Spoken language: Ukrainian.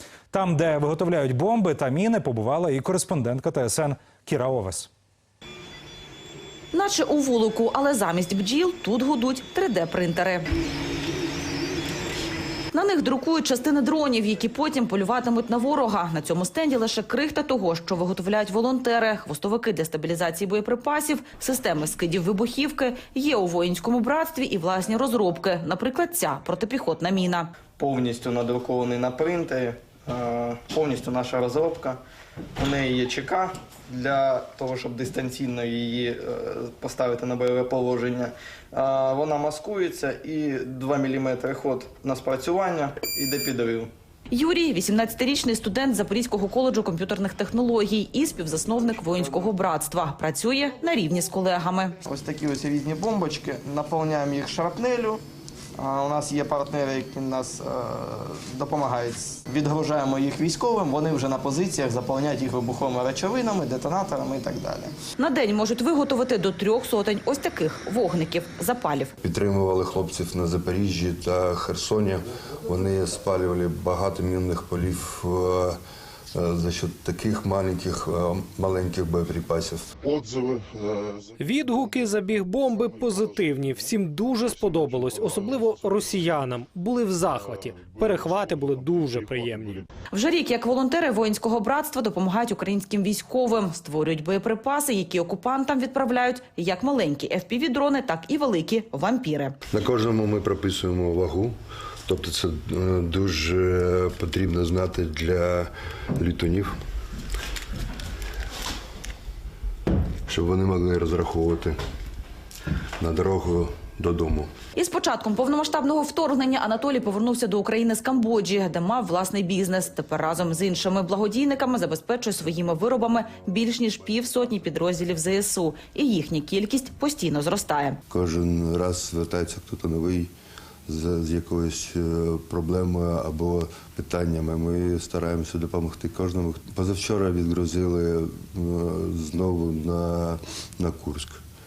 Там, де виготовляють бомби та міни, побувала і кореспондентка ТСН Кіра Овес. Наче у вулику, але замість бджіл тут гудуть 3D-принтери. На них друкують частини дронів, які потім полюватимуть на ворога. На цьому стенді лише крихта того, що виготовляють волонтери, хвостовики для стабілізації боєприпасів, системи скидів вибухівки. Є у воїнському братстві і власні розробки. Наприклад, ця протипіхотна міна. повністю надрукований на принтері, повністю наша розробка. У неї є ЧК для того, щоб дистанційно її е, поставити на бойове положення. Е, Вона маскується і 2 мм ход на спрацювання іде підрив. Юрій, 18-річний студент Запорізького коледжу комп'ютерних технологій і співзасновник воїнського братства. Працює на рівні з колегами. Ось такі ось різні бомбочки. Наповняємо їх шрапнелю. У нас є партнери, які нас е, допомагають. Відгружаємо їх військовим. Вони вже на позиціях заповняють їх вибуховими речовинами, детонаторами і так далі. На день можуть виготовити до трьох сотень ось таких вогників запалів. Підтримували хлопців на Запоріжжі та Херсоні. Вони спалювали багато мінних полів е, Е, е, за що таких маленьких е, маленьких боєприпасів. Отзиви відгуки за біг бомби позитивні. Всім дуже сподобалось, особливо росіянам. Були в захваті. Перехвати були дуже приємні. Вже рік як волонтери воїнського братства допомагають українським військовим, створюють боєприпаси, які окупантам відправляють як маленькі fpv дрони так і великі вампіри. На кожному ми прописуємо вагу. Тобто це е, дуже потрібно знати для літунів, щоб вони могли розраховувати на дорогу додому. І з початком повномасштабного вторгнення Анатолій повернувся до України з Камбоджі, де мав власний бізнес. Тепер разом з іншими благодійниками забезпечує своїми виробами більш ніж півсотні підрозділів ЗСУ, і їхня кількість постійно зростає. Кожен раз звертається хтось новий з, з якоюсь е, проблемою або питаннями. Ми стараємося допомогти кожному. Позавчора відгрузили е, знову на, на Курськ.